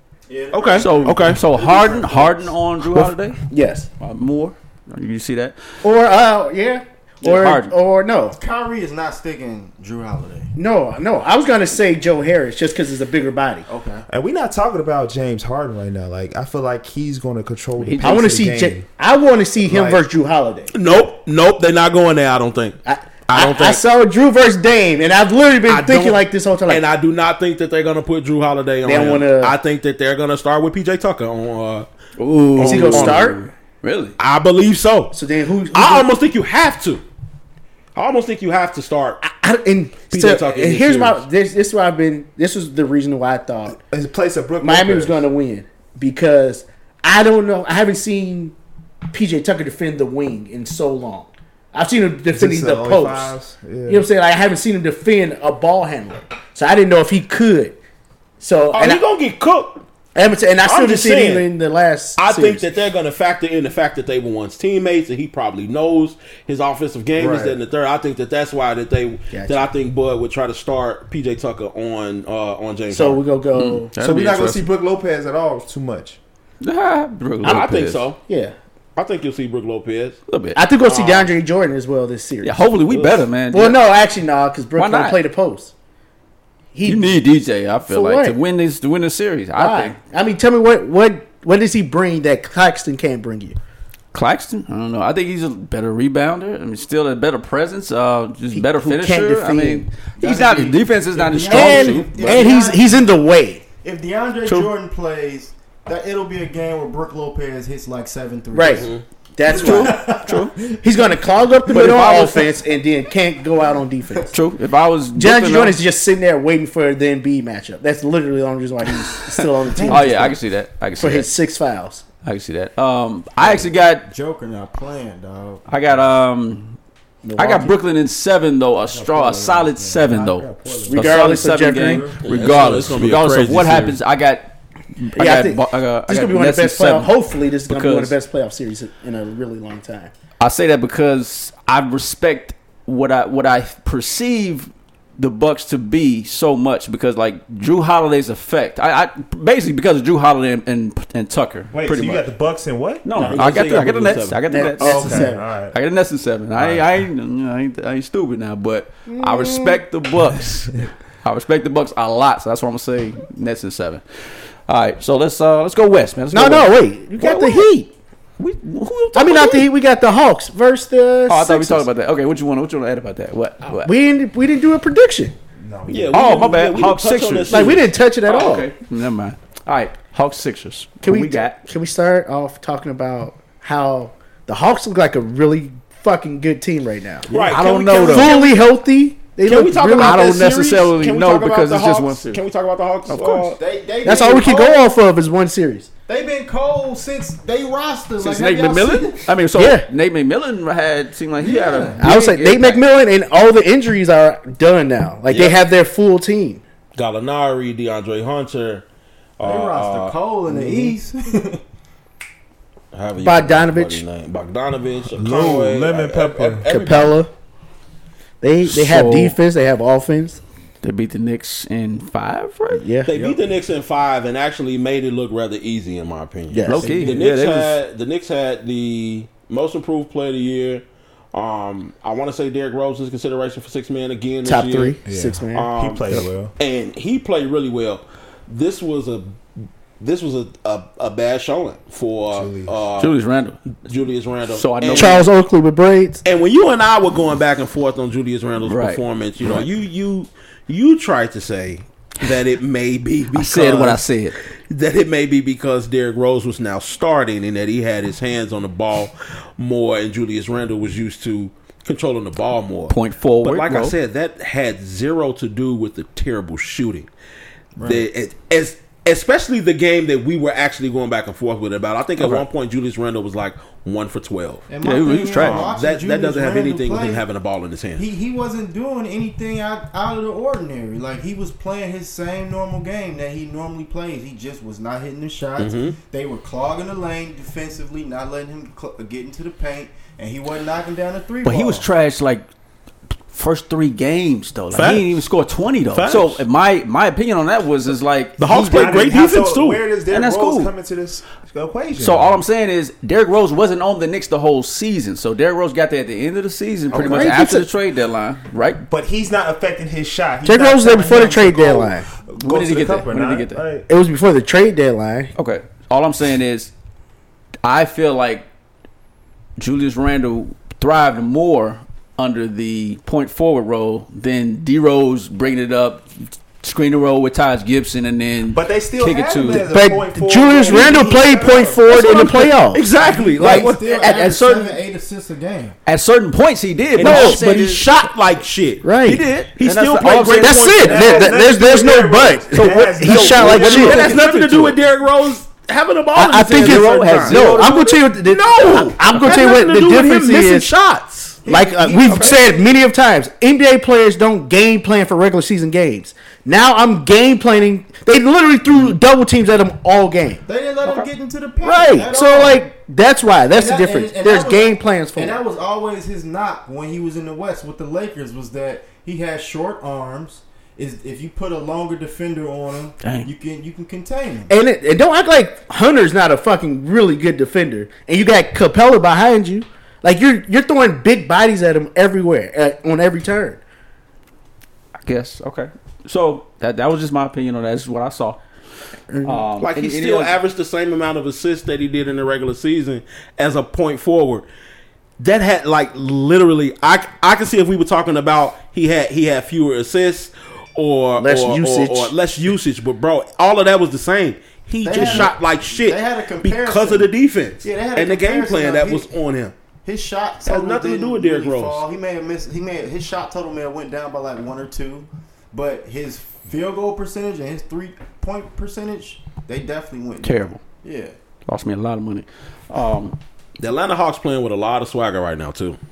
okay, So okay. So Harden, Harden on Drew Holiday, Yes, uh, Moore. You see that? or uh, yeah, or Harden. or no, Kyrie is not sticking Drew Holiday. no, no. I was gonna say Joe Harris just because he's a bigger body. Okay. and we're not talking about James Harden right now. Like I feel like he's gonna control. The He- pace I want to of the see. game. J- I want to see him Like- versus Drew Holiday. Nope, nope. They're not going there. I don't think. I, I don't I, think- saw Drew versus Dame, and I've literally been I thinking don't- like this whole time. Like, and I do not think that they're gonna put Drew Holiday on. They don't him. wanna- I think that they're gonna start with PJ Tucker on. Uh, Ooh, is he gonna start? Really? I believe so. So then who? who I almost think you have to. I almost think you have to start. I, and, PJ so- Tucker and is here's my serious. this this is why I've been this is the reason why I thought It's a place of Brooklyn. Miami was going to win because I don't know I haven't seen PJ Tucker defend the wing in so long. I've seen him defending Since the the early post. fives, yeah. You know what I'm saying? Like, I haven't seen him defend a ball handler, so I didn't know if he could. So Oh, and, you I, gonna get cooked. I haven't- and I still didn't just see him saying. in the last. I think series. that they're going to factor in the fact that they were once teammates, and he probably knows his offensive game is Right. that and the third. I think that that's why that they Gotcha. that I think Bud would try to start PJ Tucker on uh, on James. So we're Harden. gonna go. Mm-hmm. So we're not gonna see Brooke Lopez at all too much. I, I think so. Yeah, I think you'll see Brooke Lopez. A little bit. I think we'll Um, see DeAndre Jordan as well this series. yeah, hopefully we better, man. Well, no, actually, no, because Brooke Why don't not? play the post. He, You need DJ. I feel For like to what? win this to win this series. I why? think I mean, tell me what what what does he bring that Claxton can't bring you? Claxton. I don't know. I think he's a better rebounder. I mean, still a better presence. Uh, just better who can't finisher. I defend. mean, he's not. His defense is not his strong And suit. Yeah. and he's he's in the way. If DeAndre True. Jordan plays, that it'll be a game where Brooke Lopez hits like seven threes. Right. That's true. True, He's going to clog up the But middle if I on was- offense and then can't go out on defense. true. If I was DeAndre looking Jordan up- is just sitting there waiting for the NB matchup. That's literally the only reason why he's still on the team. oh yeah, I can see that. I can see for his that. six fouls. I can see that. Um, I actually got Joker not playing, dog. I got um. I got Brooklyn in seven though, a straw, a solid seven though, Regardless a of solid seven Jeff Green? game. Yeah, Regardless, it's gonna be a regardless of crazy what series. happens, I got. I Yeah, I got. think Bo- I got. this I is got gonna be one of Nets the in best playoff. seven. Hopefully, this is gonna be one of the Because- best playoff series in a really long time. I say that because I respect what I what I perceive the Bucks to be so much because like Drew Holiday's effect. I, I basically because of Drew Holiday and and, and Tucker. Wait, pretty so you much. got the Bucks and what? no, No, I you got say the, I got the Brooklyn Nets. seven. I got the Net- Nets. Nets in Okay, seven. all right. I got a Nets in seven. I, ain't- I, ain't, I ain't I ain't stupid now, but I respect the Bucks I respect the Bucks a lot, so that's what I'm gonna say. Nets and seven. All right, so let's uh let's go west, man. Let's go No, no, west. wait. You got Wait, the wait. Heat. We, who I mean, not the Heat. We got the Hawks versus the. Oh, I thought we Sixers. Uh, talked about that. Okay, what you want? What you want to add about that? What? what? We didn't. We didn't do a prediction. No, Yeah, we Oh, didn't- my bad. yeah, we didn't Hawks, touch on Sixers. this Like we either. didn't touch it at all. okay, never mind. All right, Hawks Sixers. Can we, got? Can we start off talking about how the Hawks look like a really fucking good team right now? Right, I can don't we- know can though. Fully we- healthy. They Can look we talk really- about I that don't series? necessarily Can we know talk about because the it's just Hawks? one series. Can we talk about the Hawks? Of course. They, they That's been all we can cold. go off of is one series. They've been cold since they roster. Since like, Nate have y'all seen McMillan? I mean, so Yeah. Nate McMillan had seemed like he had a. I would say big Nate impact. McMillan and all the injuries are done now. Like Yeah. they have their full team. Gallinari, DeAndre Hunter. They roster cold in the East. however you Bogdanovich. pronounce his fucking name. Bogdanovich, Lou, Conway, Lemon uh, Pepper. ev- everybody. Capella. They they have So- defense. They have offense. They beat the Knicks in five, right? Yeah. They beat the Knicks in five and actually made it look rather easy, in my opinion. Yes. Low key. The yeah, Knicks they was, had the Knicks had the most improved player of the year. Um, I want to say Derrick Rose is consideration for six man again. this Top year. three, Yeah. six man. Um, he played well. and he played really well. This was a this was a a, a bad showing for Julius. uh, Julius. Julius Randle. Randle. So I know- and, Charles Oakley with braids. and when you and I were going back and forth on Julius Randle's Right. performance, you know, you you you tried to say that it may be because I said what I said. that it may be because Derrick Rose was now starting and that he had his hands on the ball more, and Julius Randle was used to controlling the ball more. Point forward, But like I bro. said, that had zero to do with the terrible shooting. The- it- as especially the game that we were actually going back and forth with about. I think at one point Julius Randle was like one for twelve. And my Yeah, he was thing is, trash. That watching that Julius doesn't have Randle anything with him play, having a ball in his hand. He he wasn't doing anything out, out of the ordinary. Like he was playing his same normal game that he normally plays. He just was not hitting the shots. Mm-hmm. They were clogging the lane defensively, not letting him cl- uh, get into the paint, and he wasn't knocking down the three. But he ball. was trash like first three games though. Like Facts. he didn't even score twenty though. Facts. So my my opinion on that was is like The Hawks he- played great How- defense, too. Where does Derrick And that's Rose cool. come into this equation? So all I'm saying is Derrick Rose wasn't on the Knicks the whole season. So Derrick Rose got there at the end of the season, pretty much Right. after the trade deadline, right? but he's not affecting his shot. He's Derrick not Rose was there telling before the him to trade go- deadline. go When did to he the get that? cup or When did he not. get that? Like, It was before the trade deadline. Okay. All I'm saying is, I feel like Julius Randle thrived more under the point forward role than D Rose bringing it up, screen the roll with Taj Gibson, and then But they still kick it have to. him as a point But forward. Julius He- Randle he- played point forward in the playoffs. Exactly. Like He still at, at averaged certain seven, eight assists a game. at certain points he did. And all he- I'm saying but he is- shot like shit. Right. He did. He And that's still the- all played I'm saying- great. That's points. it. And There- that- there's there's no but. So what- He shot like What- that- that has shit. nothing to do with Derrick Rose having the ball. in I, I his think hands it's at all has times. zero no. to I'm do gonna tell you. what The, no, I'm gonna That tell you has what the nothing to do with him difference missing is. shots. Like uh, we've said many of times, NBA players don't game plan for regular season games. Now I'm game planning. They literally threw double teams at him all game. They didn't let him get into the paint. Right. at So all. like that's why that's the And that- and- difference. and There's that was- game plans for And that it. was always his knock when he was in the West with the Lakers was that he had short arms. Is if you put a longer defender on him, Dang. you can you can contain him. And, it, and don't act like Hunter's not a fucking really good defender, and you got Capella behind you. Like you're you're throwing big bodies at him everywhere at, on every turn. I guess okay. So that that was just my opinion on that. This is what I saw. Um, Mm-hmm. Like he any- any still other- averaged the same amount of assists that he did in the regular season as a point forward. That had like literally, I I can see if we were talking about he had he had fewer assists or Less or- or- usage. or less usage, but bro, all of that was the same. He They just had a- shot like shit they had a comparison. because of the defense Yeah, they had a and the game comparison plan of that he- was on him. His shot Has total nothing to didn't do with Derrick really Rose. fall. He may have missed. He may have, his shot total may have went down by like one or two, but his field goal percentage and his three point percentage they definitely went down. terrible. Yeah. Lost me a lot of money. Um, The Atlanta Hawks playing with a lot of swagger right now too.